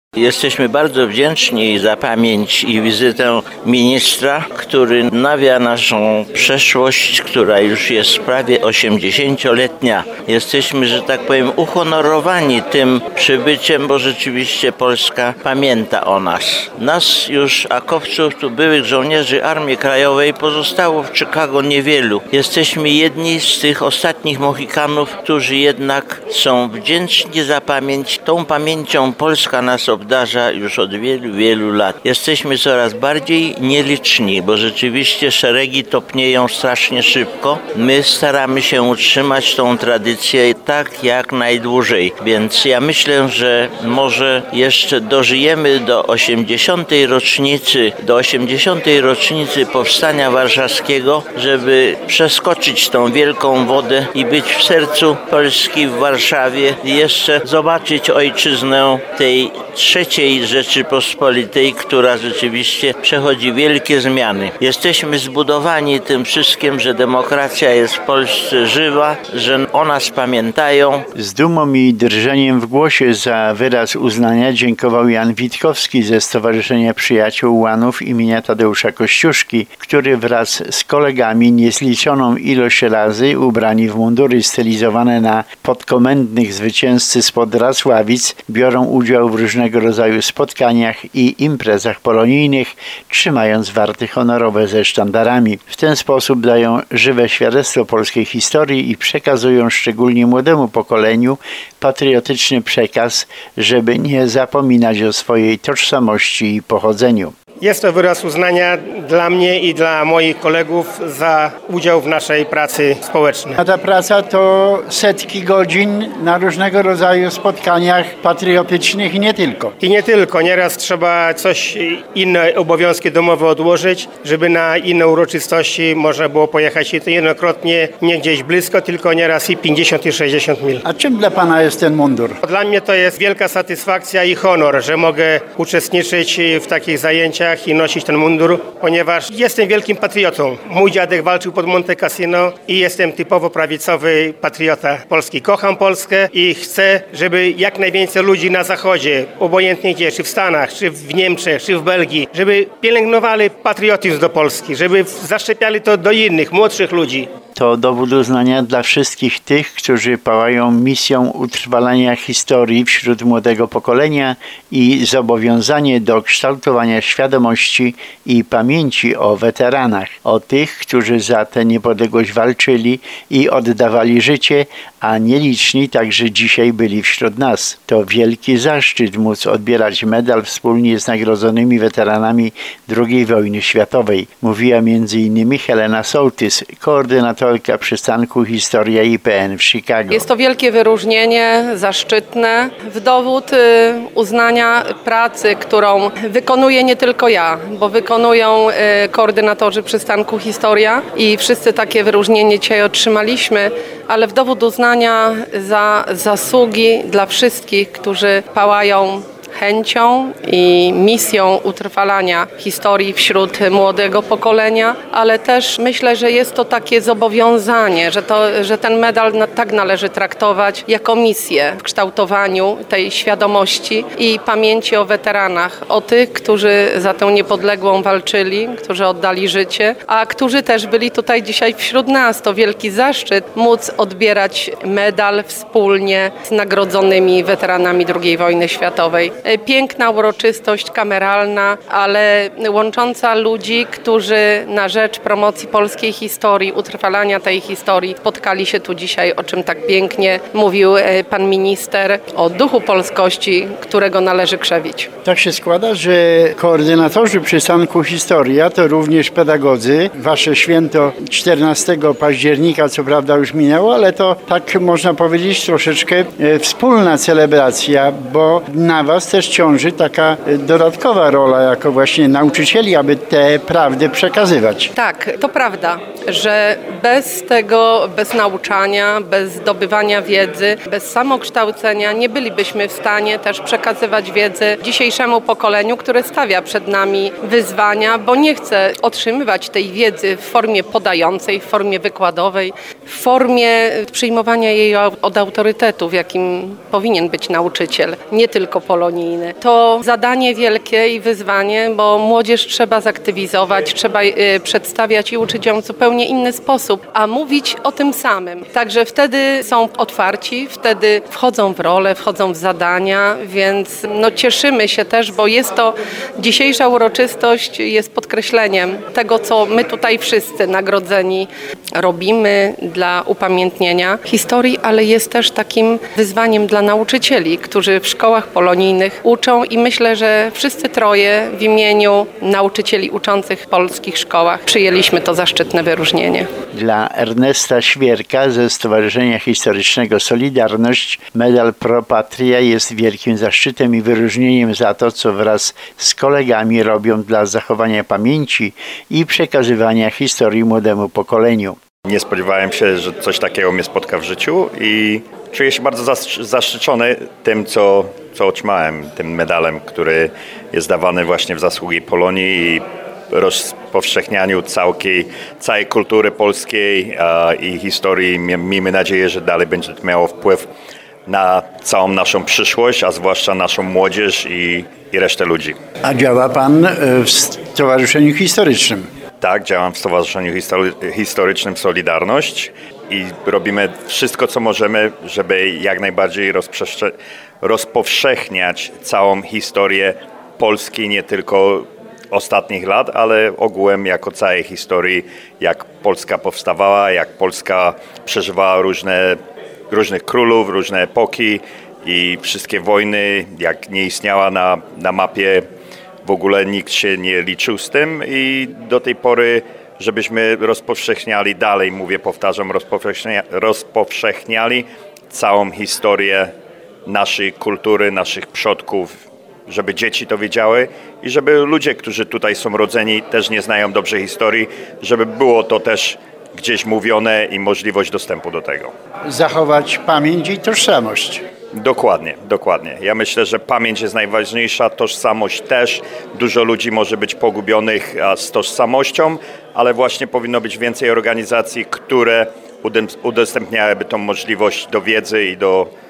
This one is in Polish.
Jesteśmy bardzo wdzięczni za pamięć i wizytę ministra, który nawia naszą przeszłość, która już jest prawie 80-letnia. Jesteśmy, że tak powiem, uhonorowani tym przybyciem, bo rzeczywiście Polska pamięta o nas. Nas już, akowców, tu byłych żołnierzy Armii Krajowej, pozostało w Chicago niewielu. Jesteśmy jedni z tych ostatnich Mohikanów, którzy jednak są wdzięczni za pamięć. Tą pamięcią Polska nas obdarza już od wielu, wielu lat. Jesteśmy coraz bardziej nieliczni, bo rzeczywiście szeregi topnieją strasznie szybko. My staramy się utrzymać tą tradycję tak jak najdłużej, więc ja myślę, że może jeszcze dożyjemy do 80. rocznicy, do 80. rocznicy Powstania Warszawskiego, żeby przeskoczyć tą wielką wodę i być w sercu Polski w Warszawie i jeszcze zobaczyć ojczyznę tej trzeciej Rzeczypospolitej, która rzeczywiście przechodzi wielkie zmiany. Jesteśmy zbudowani tym wszystkim, że demokracja jest w Polsce żywa, że o nas pamiętają. Z dumą i drżeniem w głosie za wyraz uznania dziękował Jan Witkowski ze Stowarzyszenia Przyjaciół Łanów imienia Tadeusza Kościuszki, który wraz z kolegami niezliczoną ilość razy ubrani w mundury stylizowane na podkomendnych zwycięzcy spod Rasławic biorą udział w różnego rodzaju spotkaniach i imprezach polonijnych, trzymając warty honorowe ze sztandarami. W ten sposób dają żywe świadectwo polskiej historii i przekazują szczególnie młodemu pokoleniu patriotyczny przekaz, żeby nie zapominać o swojej tożsamości i pochodzeniu. Jest to wyraz uznania dla mnie i dla moich kolegów za udział w naszej pracy społecznej. A ta praca to setki godzin na różnego rodzaju spotkaniach patriotycznych i nie tylko. I nie tylko, nieraz trzeba coś, inne obowiązki domowe odłożyć, żeby na inne uroczystości można było pojechać i to jednokrotnie nie gdzieś blisko, tylko nieraz i 50 i 60 mil. A czym dla Pana jest ten mundur? Dla mnie to jest wielka satysfakcja i honor, że mogę uczestniczyć w takich zajęciach i nosić ten mundur, ponieważ jestem wielkim patriotą. Mój dziadek walczył pod Monte Cassino i jestem typowo prawicowy patriota polski. Kocham Polskę i chcę, żeby jak najwięcej ludzi na zachodzie, obojętnie gdzie, czy w Stanach, czy w Niemczech, czy w Belgii, żeby pielęgnowali patriotyzm do Polski, żeby zaszczepiali to do innych, młodszych ludzi. To dowód uznania dla wszystkich tych, którzy pałają misją utrwalania historii wśród młodego pokolenia i zobowiązanie do kształtowania świadomości i pamięci o weteranach, o tych, którzy za tę niepodległość walczyli i oddawali życie, a nieliczni także dzisiaj byli wśród nas. To wielki zaszczyt móc odbierać medal wspólnie z nagrodzonymi weteranami II wojny światowej, mówiła m.in. Helena Sołtys, koordynatorka przystanku Historia IPN w Chicago. Jest to wielkie wyróżnienie, zaszczytne, w dowód y, uznania pracy, którą wykonuję nie tylko ja, bo wykonują y, koordynatorzy przystanku Historia i wszyscy takie wyróżnienie dzisiaj otrzymaliśmy, ale w dowód uznania za zasługi dla wszystkich, którzy pałają chęcią i misją utrwalania historii wśród młodego pokolenia, ale też myślę, że jest to takie zobowiązanie, że, to, że ten medal tak należy traktować jako misję w kształtowaniu tej świadomości i pamięci o weteranach, o tych, którzy za tę niepodległą walczyli, którzy oddali życie, a którzy też byli tutaj dzisiaj wśród nas. To wielki zaszczyt móc odbierać medal wspólnie z nagrodzonymi weteranami II wojny światowej. E, Piękna uroczystość kameralna, ale łącząca ludzi, którzy na rzecz promocji polskiej historii, utrwalania tej historii spotkali się tu dzisiaj, o czym tak pięknie mówił e, pan minister, o duchu polskości, którego należy krzewić. Tak się składa, że koordynatorzy przystanku Historia to również pedagodzy. Wasze święto 14 października, co prawda już minęło, ale to tak można powiedzieć troszeczkę e, wspólna celebracja, bo na was też ciąży taka e, dodatkowa rola jako właśnie nauczycieli, aby te prawdy przekazywać. Tak, to prawda, że bez tego, bez nauczania, bez zdobywania wiedzy, bez samokształcenia nie bylibyśmy w stanie też przekazywać wiedzy dzisiejszemu pokoleniu, które stawia przed nami wyzwania, bo nie chce otrzymywać tej wiedzy w formie podającej, w formie wykładowej, w formie przyjmowania jej od autorytetu, w jakim powinien być nauczyciel, nie tylko polonijny. To zadanie wielkie i wyzwanie, bo młodzież trzeba zaktywizować, trzeba y, przedstawiać i uczyć ją w zupełnie inny sposób, a mówić o tym samym. Także wtedy są otwarci, wtedy wchodzą w rolę, wchodzą w zadania, więc no cieszymy się też, bo jest to dzisiejsza uroczystość jest podkreśleniem tego, co my tutaj wszyscy nagrodzeni robimy dla upamiętnienia historii, ale jest też takim wyzwaniem dla nauczycieli, którzy w szkołach polonijnych uczą i myślę, że wszyscy troje w imieniu nauczycieli uczących w polskich szkołach przyjęliśmy to zaszczytne wyróżnienie. Dla Ernesta Świerka ze Stowarzyszenia Historycznego Solidarność medal Pro Patria jest wielkim zaszczytem i wyróżnieniem za to, co wraz z kolegami robią dla zachowania pamięci i przekazywania historii młodemu pokoleniu. Nie spodziewałem się, że coś takiego mnie spotka w życiu i czuję się bardzo zasz- zaszczycony tym, co, co otrzymałem, tym medalem, który jest dawany właśnie w zasługi Polonii i rozpowszechnianiu całej, całej kultury polskiej i historii. Mie- Miejmy nadzieję, że dalej będzie to miało wpływ na całą naszą przyszłość, a zwłaszcza naszą młodzież i, i resztę ludzi. A działa Pan e, w Stowarzyszeniu Historycznym. Tak, działam w Stowarzyszeniu History- Historycznym Solidarność i robimy wszystko, co możemy, żeby jak najbardziej rozpowszechniać całą historię Polski, nie tylko ostatnich lat, ale ogółem jako całej historii, jak Polska powstawała, jak Polska przeżywała różne, różnych królów, różne epoki i wszystkie wojny, jak nie istniała na, na mapie w ogóle nikt się nie liczył z tym i do tej pory, żebyśmy rozpowszechniali dalej, mówię, powtarzam, rozpowszechnia, rozpowszechniali całą historię naszej kultury, naszych przodków, żeby dzieci to wiedziały i żeby ludzie, którzy tutaj są rodzeni, też nie znają dobrze historii, żeby było to też gdzieś mówione i możliwość dostępu do tego. Zachować pamięć i tożsamość. Dokładnie, dokładnie. Ja myślę, że pamięć jest najważniejsza, tożsamość też. Dużo ludzi może być pogubionych z tożsamością, ale właśnie powinno być więcej organizacji, które udostępniałyby tą możliwość do wiedzy i do,